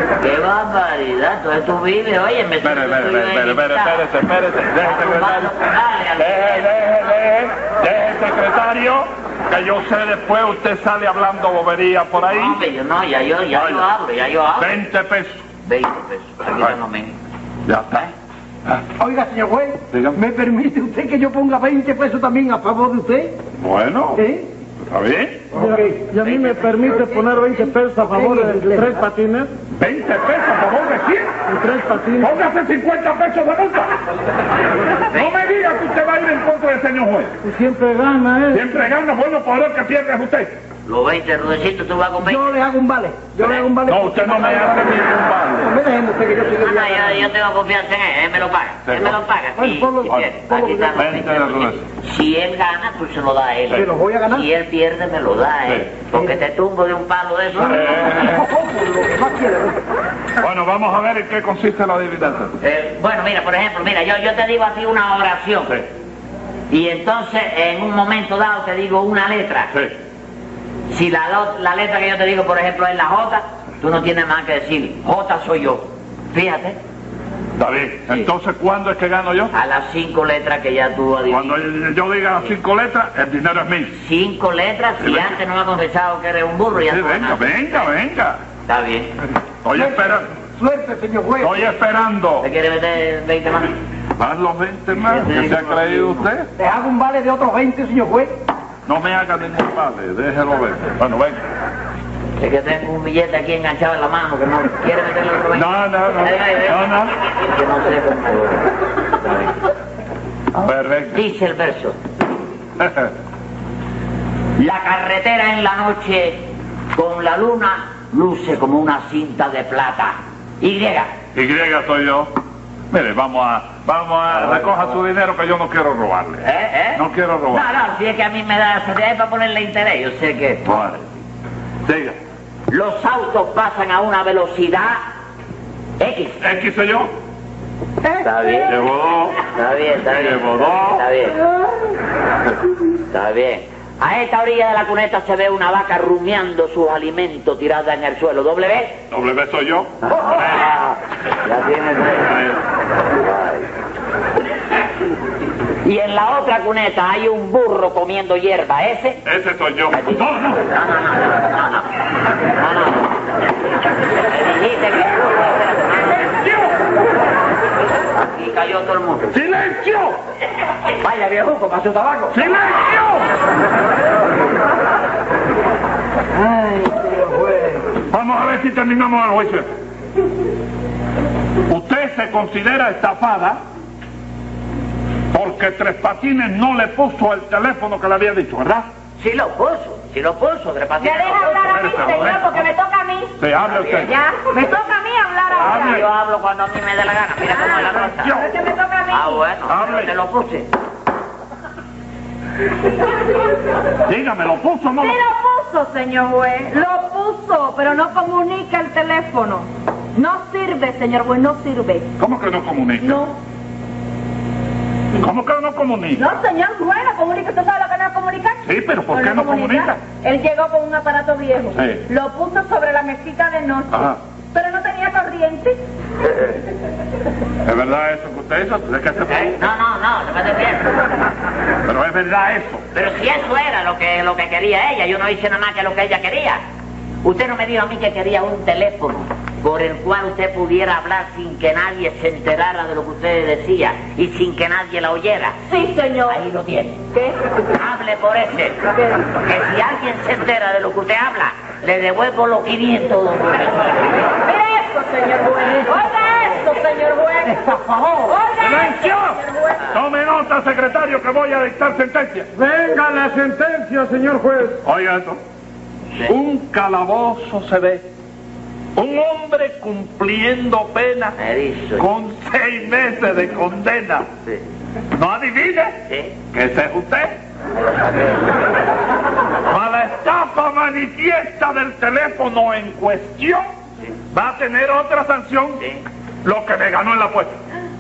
Qué barbaridad, tú, tú vives, oye, me Espere, espere, espere, espere, espérese, espérese. Deje, secretario. Deje, deje, deje. Deje, secretario. Que yo sé después usted sale hablando bobería por ahí. No, hombre, yo no, ya yo, ya yo Vaya. hablo, ya yo hablo. 20 pesos. 20 pesos, aquí Vaya. no me... Ya está. Ah, Oiga, señor juez, Dígame. ¿me permite usted que yo ponga 20 pesos también a favor de usted? Bueno, ¿Eh? está bien. Ok. Y a mí me permite poner 20 pesos a favor de tres patines 20 pesos, por favor, de 100. y tres patines. Póngase 50 pesos de multa. No me diga que usted va a ir en contra del señor juez. Siempre gana, ¿eh? Siempre gana, bueno, por el que pierde es usted. Los 20, Rudecito, tú vas con 20. Yo le hago un vale. Yo le hago un vale. No, usted no me hace ningún No vale. me dejen usted que yo soy No, el no, día- yo, yo tengo confianza en él, él me lo paga, él me lo paga. Bueno, sí, ponlo- si, ponlo- quiere. ponlo- Aquí está los Vente, 20 pesos. Rudecito. Si él gana, tú se lo das a él. ¿Se lo voy a ganar? Si él pierde, me lo da, ¿eh? Sí. Porque te tumbo de un palo de eso. Eh. Por lo que más quiera. Bueno, vamos a ver en qué consiste la dividenza. Eh, bueno, mira, por ejemplo, mira, yo, yo te digo a ti una oración. Sí, Y entonces, en un momento dado, te digo una letra. sí. Si la, lo- la letra que yo te digo, por ejemplo, es la J, tú no tienes más que decir, J soy yo. Fíjate. Está bien. Entonces, ¿cuándo es que gano yo? A las cinco letras que ya tú adivinas. Cuando yo yo diga las cinco letras, el dinero es mío. Cinco letras Sí, y venga. antes no me ha confesado que eres un burro. Ya Sí, tú venga, ganaste. venga, venga. Está bien. Estoy esperando. Suerte, señor juez. Estoy esperando. ¿Te quiere meter 20 más? Van los 20 más. Sí, ¿Qué se ha no, creído no. usted? Te hago un vale de otros 20, señor juez. No me haga ningún padre. Déjelo ver. Bueno, venga. Es que tengo un billete aquí enganchado en la mano que no quiere meterle otro 20. No, no, no. Ahí va, ahí va. No, no. Que no sé cómo. Está bien. Ah. Perfecto. Dice el verso. La carretera en la noche con la luna luce como una cinta de plata. Y. Y soy yo. Mire, vamos a, vamos a, recoja su dinero que yo no quiero robarle. Ah. ¿Eh? ¿Eh? No quiero robar. No, no, si es que a mí me da esa idea para ponerle interés, yo sé que. Vale. Diga. Los autos pasan a una velocidad X. X soy yo. Está bien. Llevo dos. Está bien, está bien. Llevo dos. Está bien. Está bien. A esta orilla de la cuneta se ve una vaca rumiando sus alimentos tirada en el suelo. ¿Doble B? Doble B soy yo. Ah, ya tiene tres. Y en la otra cuneta hay un burro comiendo hierba. ¿Ese? Ese soy yo. No, no. No, no, no, no, no, no. No, no. Me dijiste que el burro era- Aquí cayó todo el mundo. ¡Silencio! Vaya viejo, para su tabaco. ¡Silencio! Ay, señor juez. Vamos a ver si terminamos el juicio. Usted se considera estafada porque Tres Patines no le puso el teléfono que le había dicho, ¿verdad? Sí lo puso, sí lo puso, tres Ya patines. deja hablar a mí, Espérate, señor, espérate. porque me toca a mí. Se habla usted. Ya, me toca a mí hablar Hable. ahora. Ah, Yo hablo cuando a mí me dé la gana. Ah, Mira cómo es la cosa. Yo. Es que me toca a mí. Ah, bueno, Hable. te lo puse. Dígame, ¿lo puso o no Sí lo lo puso, señor juez. Lo puso, pero no comunica el teléfono. No sirve, señor juez, no sirve. ¿Cómo que no comunica? No. ¿Cómo que no comunica? No, señor juez, no comunica. ¿Usted sabe lo que no es comunicar? Sí, pero ¿por Pues qué no comunica? Él llegó con un aparato viejo. Sí. Lo puso sobre la mesita de noche. Ajá. Pero no tenía corriente. ¿Es verdad eso que usted hizo? ¿Es que se ¿Eh? No, no, no, te metes bien. Pero es verdad eso. Pero si eso era lo que, lo que quería ella, yo no hice nada más que lo que ella quería. Usted no me dijo a mí que quería un teléfono por el cual usted pudiera hablar sin que nadie se enterara de lo que usted decía y sin que nadie la oyera. Sí, señor. Ahí lo tiene. ¿Qué? Hable por ese. Porque si alguien se entera de lo que usted habla, le devuelvo los 500 dólares. Mira esto, señor juez. Oiga esto, señor juez. Por favor. Oiga esto, ¡Silencio! señor juez. Tome nota, secretario, que voy a dictar sentencia. Venga la sentencia, señor juez. Oiga esto. Un calabozo se ve. Un hombre cumpliendo pena Me dice. con seis meses de condena. Sí. ¿No adivine? Sí. Que ese es usted. A la estafa manifiesta del teléfono en cuestión va a tener otra sanción. Sí. Lo que me ganó en la apuesta.